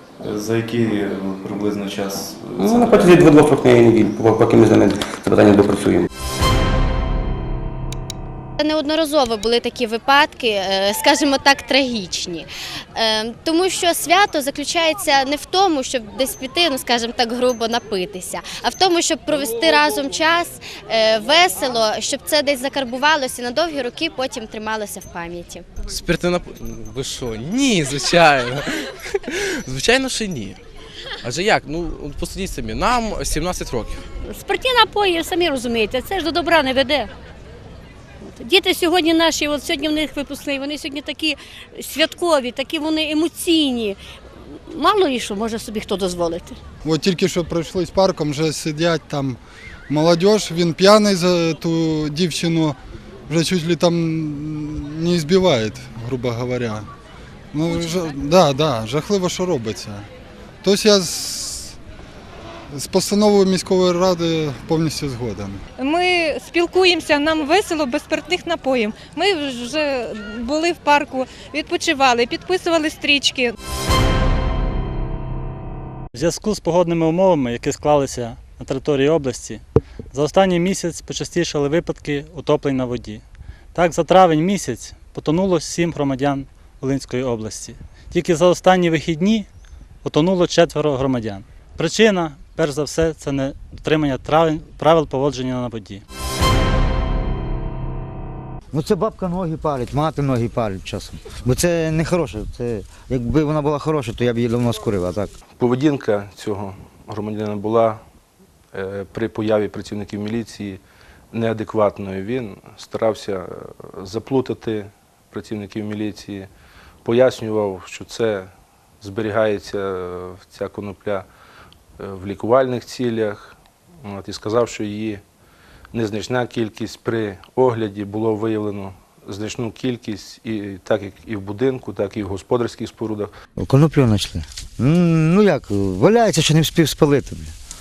За який е, приблизно час? Ну, на протязі двох-трьох неділь, поки ми з ними це питання допрацюємо. Неодноразово були такі випадки, е, скажімо так, трагічні. Е, Тому що свято заключається не в тому, щоб десь піти, ну скажімо так, грубо напитися, а в тому, щоб провести разом час е, весело, щоб це десь закарбувалося і на довгі роки потім трималося в пам'яті. Спиртне нап... Ви що? Ні, звичайно. Звичайно, що ні. Адже як? Ну, посудіть самі, нам 17 років. Спиртні напої, самі розумієте, це ж до добра не веде. Діти сьогодні наші, от сьогодні в них випускний, вони сьогодні такі святкові, такі вони емоційні. Мало і що може собі хто дозволити. От тільки що пройшлись парком, вже сидять там молодь, він п'яний за ту дівчину, вже чуть ли там не збиває, грубо говоря. Ну, ж, да, да, жахливо, що робиться. Тобто я з, постановою міської ради повністю згоден. Ми спілкуємося, нам весело без спиртних напоїв. Ми вже були в парку, відпочивали, підписували стрічки. У зв'язку з погодними умовами, які склалися на території області, за останній місяць почастішали випадки утоплень на воді. Так, за травень місяць потонуло сім громадян Волинської області. Тільки за останні вихідні потонуло четверо громадян. Причина, перш за все, це не дотримання правил поводження на воді. Ну це бабка ноги палить, мати ноги палить часом. Бо це не хороше. Це, якби вона була хороша, то я б її давно скурив, а так. Поведінка цього громадянина була е, при появі працівників міліції неадекватною. Він старався е, заплутати працівників міліції, пояснював, що це зберігається е, ця конопля в лікувальних цілях, От, і сказав, що її незначна кількість при огляді було виявлено значну кількість, і так як і в будинку, так і в господарських спорудах. Коноплю знайшли. Ну як, валяється, що не встиг спалити.